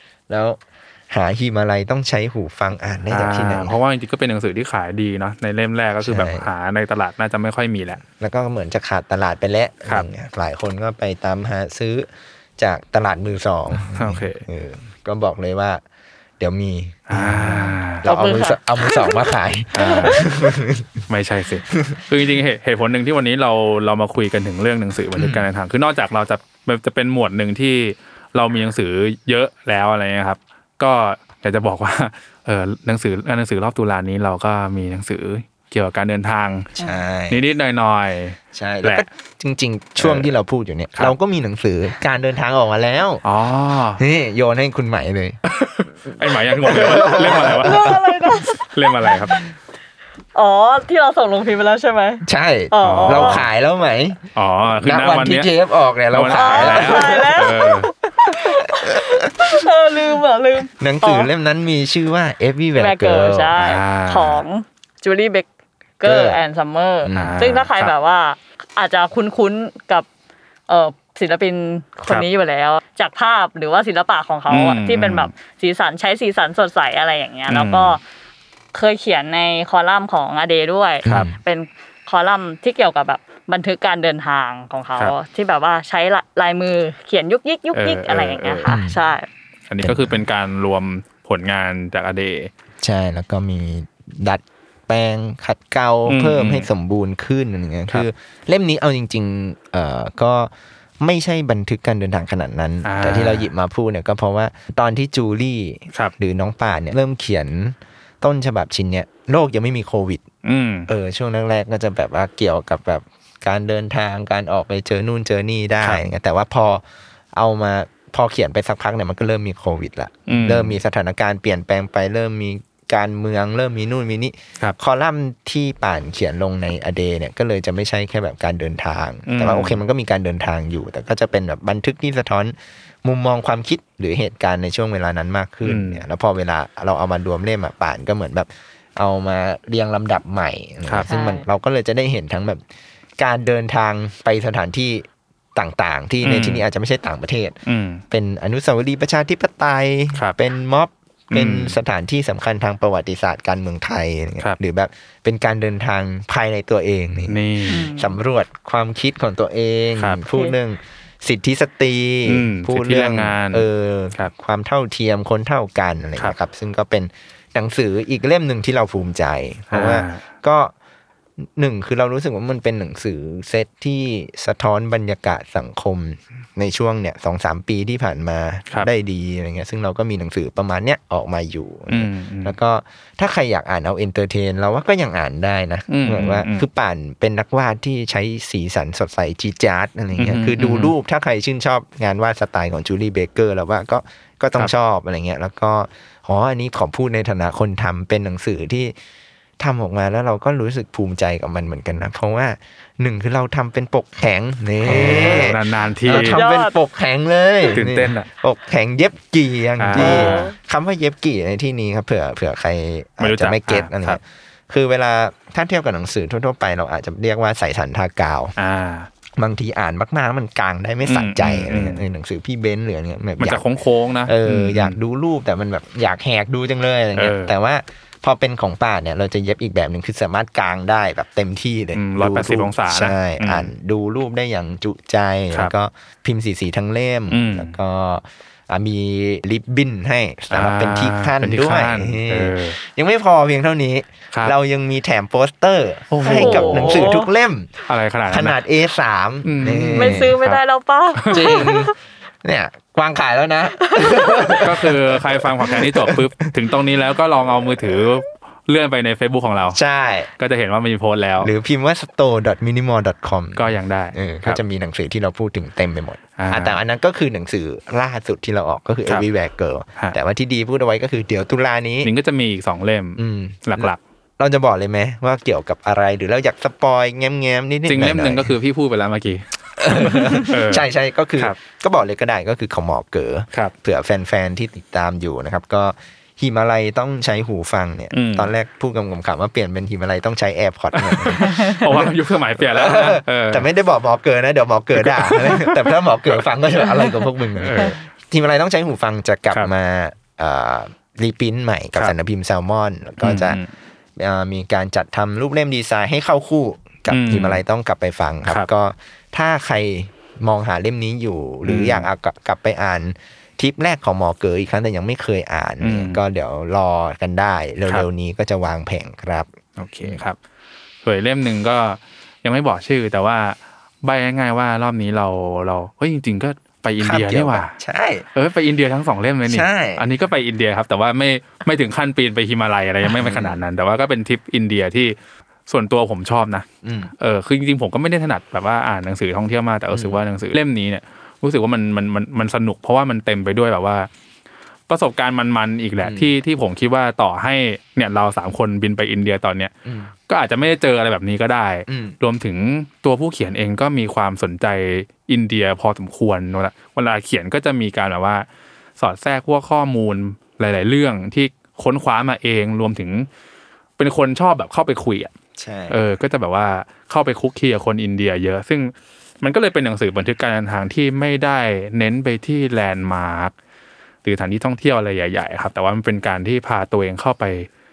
แล้วหาฮีมาลัยต้องใช้หูฟังอ่านได้จากที่ไหน อ่าเพราะว่าจริงๆก็เป็นหนังสือที่ขายดีเนาะในเล่มแรกก็คือแบบ ใช่ หาในตลาดน่าจะไม่ค่อยมีแหละ แล้วก็เหมือนจะขาดตลาดไปแล้ว ครัอะบไรเงี้ยหลายคนก็ไปตามหาซื้อจากตลาดมือสอง โอเค เออก็บอกเลยว่า เดี๋ยวมี อ่า เราเอามือสองเอามือสองมาขาย ไม่ใช่สิ คือจริงๆเหตุเหตุผลหนึ่งที่วันนี้เราเรามาคุยกันถึงเรื่องหนังสือบันทึกการเดินทาง คือนอกจากเราจะมันจะเป็นหมวดหนึ่งที่เรามีหนังสือเยอะแล้วอะไรเงี้ยครับ ก็อยากจะบอกว่าเออหนังสือหนังสือรอบตุลานี้เราก็มีหนังสือเกี่ยวกับการเดินทาง ใช่ นิดๆหน่อย ใช่แล้วก็ แหละ จริง ๆ ช่วงที่เราพูดอยู่เนี่ย ครับ เราก็มีหนังสือการเดินทางออกมาแล้ว ๆอ๋อ นี่โยนให้คุณใหม่เลย ไอหมายยังงงเลยว่าเล่มอะไรวะ อะไรนะ เล่มอะไรครับ อ๋อที่เราส่งลงพิมพ์ไปแล้วใช่ไหม ใช่ อ๋อ เราขายแล้วไหม อ๋อคือ ณ ณ วัน วัน ที่ เนี้ย เทปออกเนี่ยเราขายแล้ว ขายแล้ว เออ เออลืมอ่ะลืม หนังสือเล่มนั้นมีชื่อว่า Everywhere Girl ใช่ อ่า ของจูลี่เบเกอ Baker ร์แอนด์ซัมเมอร์ อ่า ซึ่งถ้าใคร ครับ แบบว่าอาจจะคุ้นๆกับเอ่อศิลปินคนนี้อยู่แล้ว จากภาพหรือว่าศิลปะของเขาอะ อืม ที่เป็นแบบสีสันใช้สีสันสดใสอะไรอย่างเงี้ย อืม แล้วก็เคยเขียนในคอลัมน์ของอเดด้วย ครับ เป็นคอลัมน์ที่เกี่ยวกับแบบบันทึกการเดินทางของเขา ครับ ที่แบบว่าใช้ละลายมือเขียนยุกยิกยุกยิก เอออ อะไรอย่างเงี้ย เออ ค่ะ ใช่ อันนี้ก็คือเป็นการรวมผลงานจากอเด ใช่แล้วก็มีดัดแปลงขัดเกลา อืม เพิ่มให้สมบูรณ์ขึ้นอะไรเงี้ย ครับ คือเล่มนี้เอาจริงๆเอ่อก็ไม่ใช่บันทึกการเดินทางขนาดนั้น อ่า แต่ที่เราหยิบมาพูดเนี่ยก็เพราะว่าตอนที่จูลี่ ครับ หรือน้องป่านเนี่ยเริ่มเขียนต้นฉบับชิ้นเนี่ยโลกยังไม่มีโควิด อืม เออช่วงแรกๆก็จะแบบว่าเกี่ยวกับแบบการเดินทางการออกไปเจอนู่นเจอนี่ได้ ครับ อย่างเงี้ยแต่ว่าพอเอามาพอเขียนไปสักพักเนี่ยมันก็เริ่มมีโควิดละ อืม เริ่มมีสถานการณ์เปลี่ยนแปลงไป เริ่มมีการเมือง เริ่มมีนู่นมีนี่ ครับ คอลัมน์ที่ป่านเขียนลงในอเดเนี่ยก็เลยจะไม่ใช่แค่แบบการเดินทาง อืม แต่ว่าโอเคมันก็มีการเดินทางอยู่ แต่ก็จะเป็นแบบบันทึกที่สะท้อนมุมมองความคิดหรือเหตุการณ์ในช่วงเวลานั้นมากขึ้น อืม เนี่ย แล้วพอเวลาเราเอามารวมเล่มอะป่านก็เหมือนแบบเอามาเรียงลำดับใหม่อะไร ครั เงี้ บ ยซึ่งมัน ใช่ เราก็เลยจะได้เห็นทั้งแบบการเดินทางไปสถานที่ต่างๆ ที่ในที่นี้อาจจะไม่ใช่ต่างประเทศ อืม เป็นอนุสาวรีย์ประชาธิปไตย ครับ เป็นม็อบ อืม เป็นสถานที่สำคัญทางประวัติศาสตร์การเมืองไทยอะไรเงี้ย ครับ หรือแบบเป็นการเดินทางภายในตัวเองนี่ นี่ สำรวจความคิดของตัวเอง ครับ พูดเรื่องสิทธิสตรี อืม พูด สิทธิแรงงาน เออ ครับ ความเท่าเทียมคนเท่ากันอะไรอย่างเงี้ยครับ ซึ่งก็เป็นหนังสืออีกเล่มหนึ่งที่เราภูมิใจ เพราะว่า อ่า ก็หนึ่งคือเรารู้สึกว่ามันเป็นหนังสือเซตที่สะท้อนบรรยากาศสังคมในช่วงเนี่ยสองสามปีที่ผ่านมา ครับ ได้ดีอะไรเงี้ยซึ่งเราก็มีหนังสือประมาณเนี้ยออกมาอยู่ อืมอืม แล้วก็ถ้าใครอยากอ่านเอาเอนเตอร์เทนเราว่าก็ยังอ่านได้นะ อืม เหมือนว่า อืม คือ ป่านเป็นนักวาดที่ใช้สีสันสดใสจีดจาร์ดอะไรเงี้ย อืม คือดู อืม รูปถ้าใครชื่นชอบงานวาดสไตล์ของจูลี่เบเกอร์แล้วว่าก็ก็ต้อ ค ง รับ ชอบอะไรเงี้ย แล้วก็อ๋ออันนี้ขอพูดในฐานะคนทำเป็นหนังสือที่ทำออกมาแล้วเราก็รู้สึกภูมิใจกับมันเหมือนกันนะ เพราะว่าหนึ่งคือเราทำเป็นปกแข็งนี่ นานๆที เราทำเป็นปกแข็งเลย ตื่นเต้นอะ ปกแข็งเย็บกี่อย่างที่ อ่า คำว่าเย็บกี่ในที่นี้ครับเผื่อเผื่อใครอาไม่จ รู้จั จะ ก ไม่เก็ต อ่า อะไร ครั เงี้ บ ย คือเวลาถ้าเทียบกับหนังสือทั่วๆไปเราอาจจะเรียกว่าใส่สันทากาว อ่า บางทีอ่านมากๆแล้วมันกลางได้ไม่สะใจ อืม อะไรเงี้ย อืม เออหนังสือพี่เบนซ์หรืออะไรเงี้ยแบบ มัน อยา จะ ก โค้งๆนะ เอออยากดูรูปแต่มันแบบอยากแหกดูจังเลยอะไรเงี้ย เออ แต่ว่าพอเป็นของป่าดเนี่ยเราจะเย็บอีกแบบหนึ่งคือสามารถกลางได้แบบเต็มที่เลย อืม180องศานะ ใช่ อืม อ่านดูรูปได้อย่างจุใจ ครับ แล้วก็พิมพ์สีสีๆทั้งเล่ม อืม แล้วก็อ่ะมีริบบิ้นให้สำหรับเป็นที่ขั้น เป็นที่ ด้วย ขั้นเออ ยังไม่พอเพียงเท่านี้ ครับ เรายังมีแถมโปสเตอร์ โอ้โห ให้กับหนังสือทุกเล่ม อะไรขนาขดนั้น นา นะ ด A3 อืม นี่ ไม่ซื้อไม่ได้แล้วป้า จริง เนี่ย กวางขายแล้วนะ ก็คือใครฟังของแค่นี้จบปุ๊บ ถึงตรงนี้แล้วก็ลองเอามือถือเลื่อนไปใน Facebook ของเรา ใช่ ก็จะเห็นว่ามันมีโพสต์แล้ว หรือพิมพ์ว่า store.minimal.com ก็ยังได้ เออ ค ก็ รับ จะมีหนังสือที่เราพูดถึงเต็มไปหมด อ่า อ่ะแต่อันนั้นก็คือหนังสือล่าสุดที่เราออกก็คือ ครับ Everywhere Girl ฮะ แต่ว่าที่ดีพูดเอาไว้ก็คือเดี๋ยวตุลานี้ นิงก็จะมีอีกสองเล่ม อืม หลัก เราจะบอกเลยไหมว่าเกี่ยวกับอะไรหรือเราอยากสปอยแง้มๆนิด ๆ ๆ จริง น่อยๆ เล่มหนึ่งก็คือพี่พูดไปแล้วเมื่อกี้ ใช่ใช่ก็คือ ครับ ก็บอกเลยก็ได้ก็คือของหมอเก๋อ ครับ เผื่อแฟนๆที่ติดตามอยู่นะครับ ก็หิมาลัยต้องใช้หูฟังเนี่ย อืม ตอนแรกพูดกำๆว่าเปลี่ยนเป็นหิมาลัยต้องใช้แอร์พอด เพราะว่ายุคสมัยเปลี่ยนแล้วนะเออ แต่ไม่ได้บอกหมอเก๋อนะ เดี๋ยวหมอเก๋อ ด่า แต่ถ้าหมอเก๋อฟังก็จะอะไรกับพวกมึง เออ หิมาลัยต้องใช้หูฟังจะกลับ ครับ มาเอ่อรีปรินท์ใหม่กับ ครับ สันนพิมพ์แซลมอนแล้วก็จะ อืม เอ่อมีการจัดทำรูปเล่มดีไซน์ให้เข้าคู่กับ อืม หิมาลัย ต้องกลับไปฟังครับ ครับ ก็ถ้าใครมองหาเล่มนี้อยู่ หรือ ม อยากเอากลับกลับไปอ่านทริปแรกของหมอเก๋ออีกครั้งแต่ยังไม่เคยอ่าน อืม ก็เดี๋ยวรอกันได้ ครั เร็ว บ ๆนี้ก็จะวางแผงครับ โอเคครับส่วนเล่มหนึ่งก็ยังไม่บอกชื่อ แต่ว่าใบง่ายๆว่ารอบนี้เราเราเฮ้ยจริง ๆ ก็ไปอินเดียนี่หว่า ใช่ เออไปอินเดียทั้งสองเล่มเลยนี่ ใช่ อันนี้ก็ไปอินเดียครับ แต่ว่าไม่ไม่ถึงขั้นปีนไปฮิมาลัยอะไรยังไม่ไม่ขนาดนั้น แต่ว่าก็เป็นทริปอินเดียที่ส่วนตัวผมชอบนะ อืม เออคือจริงๆผมก็ไม่ได้ถนัดแบบว่าอ่านหนังสือท่องเที่ยวมากแต่รู้สึกว่าหนังสือเล่มนี้เนี่ยรู้สึกว่ามันมันมันมันสนุกเพราะว่ามันเต็มไปด้วยแบบว่า ประสบการณ์มันๆอีกแหละที่ที่ผมคิดว่าต่อให้เนี่ยเราสามคนบินไปอินเดียตอนเนี้ย อืม ก็อาจจะไม่ได้เจออะไรแบบนี้ก็ได้ อืม รวมถึงตัวผู้เขียนเองก็มีความสนใจอินเดียพอสมควรเวลาเวลาเขียนก็จะมีการแบบว่า สอดแทรกพวกข้อมูลหลาย ๆ เรื่องที่ค้นคว้ามาเองรวมถึง เป็นคนชอบแบบเข้าไปคุยอ่ะ ใช่ เออ ก็จะแบบว่าเข้าไปคุกคีกับคนอินเดียเยอะ ซึ่งมันก็เลยเป็นหนังสือบันทึกการเดินทางที่ไม่ได้เน้นไปที่แลนด์มาร์คหรือสถานที่ท่องเที่ยวอะไรใหญ่ ๆ ครับ แต่ว่ามันเป็นการที่พาตัวเองเข้าไป